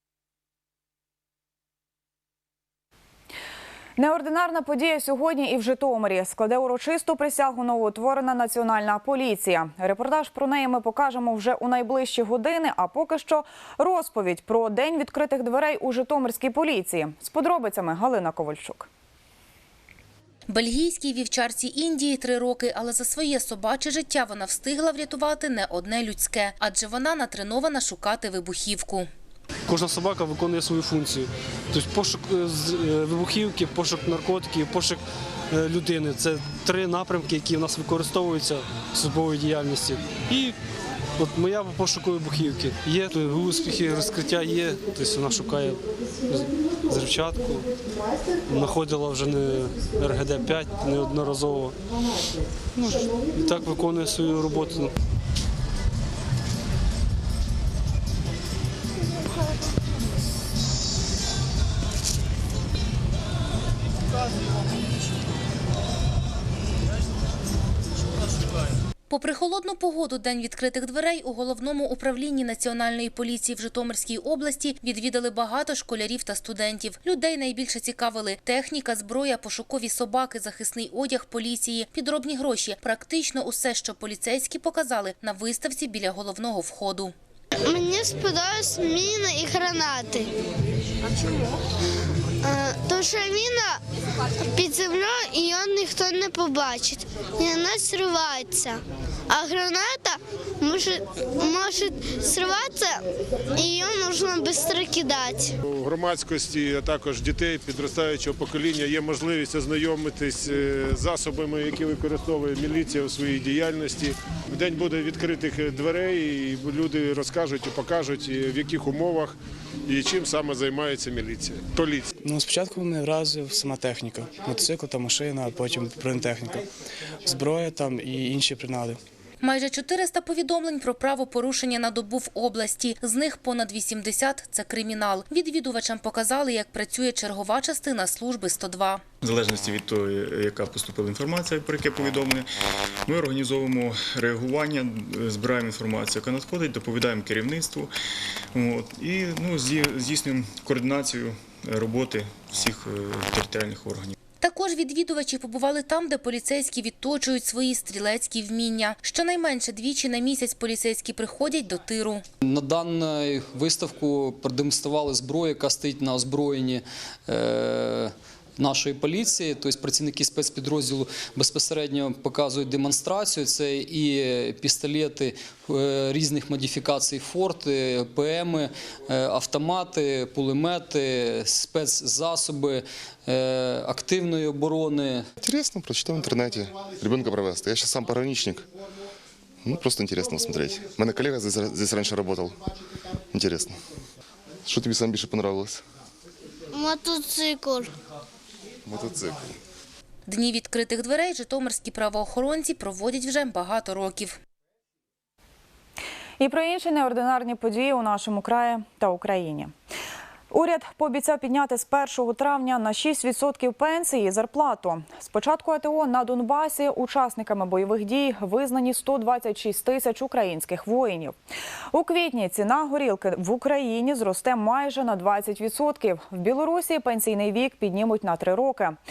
Неординарна подія сьогодні і в Житомирі складе урочисту присягу новоутворена національна поліція. Репортаж про неї ми покажемо вже у найближчі години. А поки що розповідь про день відкритих дверей у Житомирській поліції з подробицями Галина Ковальчук. Бельгійській вівчарці Індії три роки, але за своє собаче життя вона встигла врятувати не одне людське, адже вона натренована шукати вибухівку. Кожна собака виконує свою функцію. Тобто пошук е, е, вибухівки, пошук наркотиків, пошук е, людини. Це три напрямки, які в нас використовуються в службовій діяльності. І от моя пошуку вибухівки. Є успіхи, розкриття є. Тобто вона шукає зривчатку. Знаходила вже не РГД-5 неодноразово. Ну, і так виконує свою роботу. Попри холодну погоду, день відкритих дверей у головному управлінні національної поліції в Житомирській області відвідали багато школярів та студентів. Людей найбільше цікавили техніка, зброя, пошукові собаки, захисний одяг поліції, підробні гроші. Практично усе, що поліцейські показали на виставці біля головного входу. Мені сподобались міни і гранати. А чому? Тому що міна під землею і її ніхто не побачить. І вона зривається. А граната може, може зриватися і її можна швидко кидати. У громадськості, а також дітей підростаючого покоління є можливість ознайомитись е, з засобами, які використовує міліція у своїй діяльності. В день буде відкритих дверей, і люди розкажуть і покажуть, в яких умовах і чим саме займається міліція. Поліція. Ну, спочатку мене вразив сама техніка, мотоцикл та машина, а потім бронетехніка, зброя там і інші принади. Майже 400 повідомлень про правопорушення на добу в області. З них понад 80 – це кримінал. Відвідувачам показали, як працює чергова частина служби 102. В залежності від того, яка поступила інформація, про яке повідомлення, ми організовуємо реагування, збираємо інформацію, яка надходить, доповідаємо керівництву і ну, здійснюємо координацію роботи всіх е, територіальних органів. Також відвідувачі побували там, де поліцейські відточують свої стрілецькі вміння. Щонайменше двічі на місяць поліцейські приходять до тиру. На дану виставку продемонстрували зброю, яка стоїть на озброєнні е, нашої поліції. Тобто працівники спецпідрозділу безпосередньо показують демонстрацію. Це і пістолети е, різних модифікацій Форд, е, ПМи, е, автомати, пулемети, спецзасоби активної оборони. Интересно, прочитал в интернете. Ребенка провести. Я сейчас сам пограничник. Ну, просто интересно смотреть. У меня коллега здесь, здесь раньше работал. Интересно. Что тебе самое больше понравилось? Мотоцикл. Мотоцикл. Дні відкритих дверей житомирські правоохоронці проводять вже багато років. І про інші неординарні події у нашому краї та Україні. Уряд пообіцяв підняти з 1 травня на 6% пенсії зарплату. З початку АТО на Донбасі учасниками бойових дій визнані 126 тисяч українських воїнів. У квітні ціна горілки в Україні зросте майже на 20%. В Білорусі пенсійний вік піднімуть на 3 роки.